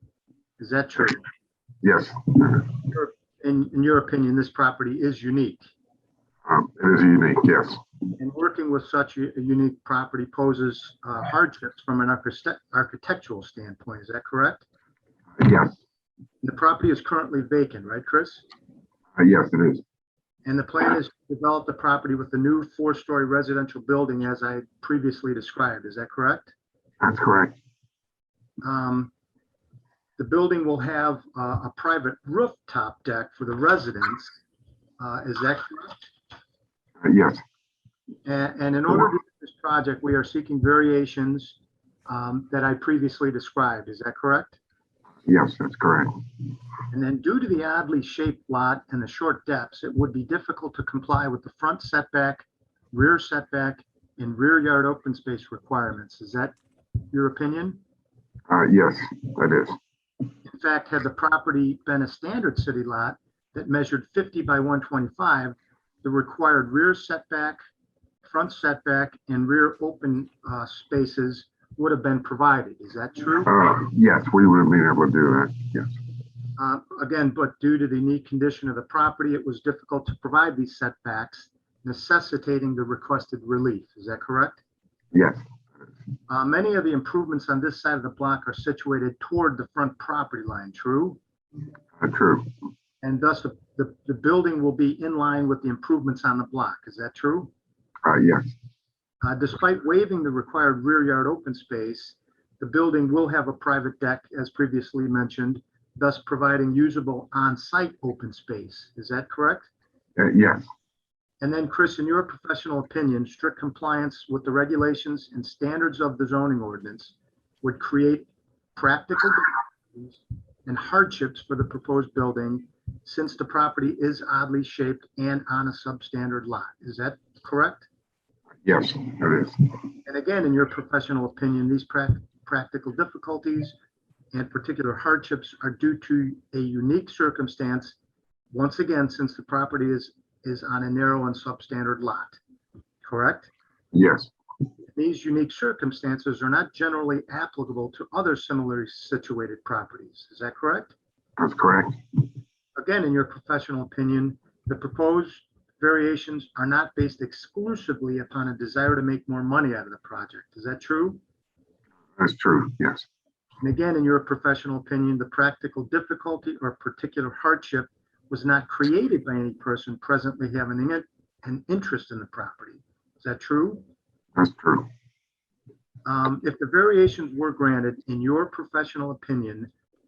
Is that true? Yes, In, in your opinion, this property is unique, um, it is unique, yes. and working with such a a unique property poses uh, hardships from an architect- architectural standpoint. Is that correct? Uh, Yes, The property is currently vacant, right, Chris? uh, yes, it is. And the plan is to develop the property with a new four-story residential building as I previously described. Is that correct? That's correct. Um, The building will have uh, a private rooftop deck for the residents. Uh, Is that correct? Uh, yes, And, and in order to do this project, we are seeking variations um, that I previously described. Is that correct? yes, that's correct. And then due to the oddly shaped lot and the short depths, it would be difficult to comply with the front setback, rear setback, and rear yard open space requirements. Is that your opinion? Uh, yes, that is. In fact, had the property been a standard city lot that measured 50 by 125, the required rear setback, front setback, and rear open uh, spaces would have been provided. Is that true? Uh, yes, we would have been able to do that. Yes, Uh, Again, but due to the unique condition of the property, it was difficult to provide these setbacks, necessitating the requested relief. Is that correct? yes, Uh, Many of the improvements on this side of the block are situated toward the front property line, true? uh, true. And thus, the- the, the building will be in line with the improvements on the block. Is that true? Uh, yes, Uh, Despite waiving the required rear yard open space, the building will have a private deck, as previously mentioned, thus providing usable on-site open space. Is that correct? uh, yes, And then, Chris, in your professional opinion, strict compliance with the regulations and standards of the zoning ordinance would create practical difficulties and hardships for the proposed building since the property is oddly shaped and on a substandard lot. Is that correct? yes, it is. And again, in your professional opinion, these prac- practical difficulties and particular hardships are due to a unique circumstance, once again, since the property is, is on a narrow and substandard lot, correct? Yes, These unique circumstances are not generally applicable to other similarly situated properties. Is that correct? that's correct. Again, in your professional opinion, the proposed variations are not based exclusively upon a desire to make more money out of the project. Is that true? That's true. Yes, And again, in your professional opinion, the practical difficulty or particular hardship was not created by any person presently having an, an interest in the property. Is that true? that's true. Um, if the variations were granted, in your professional opinion,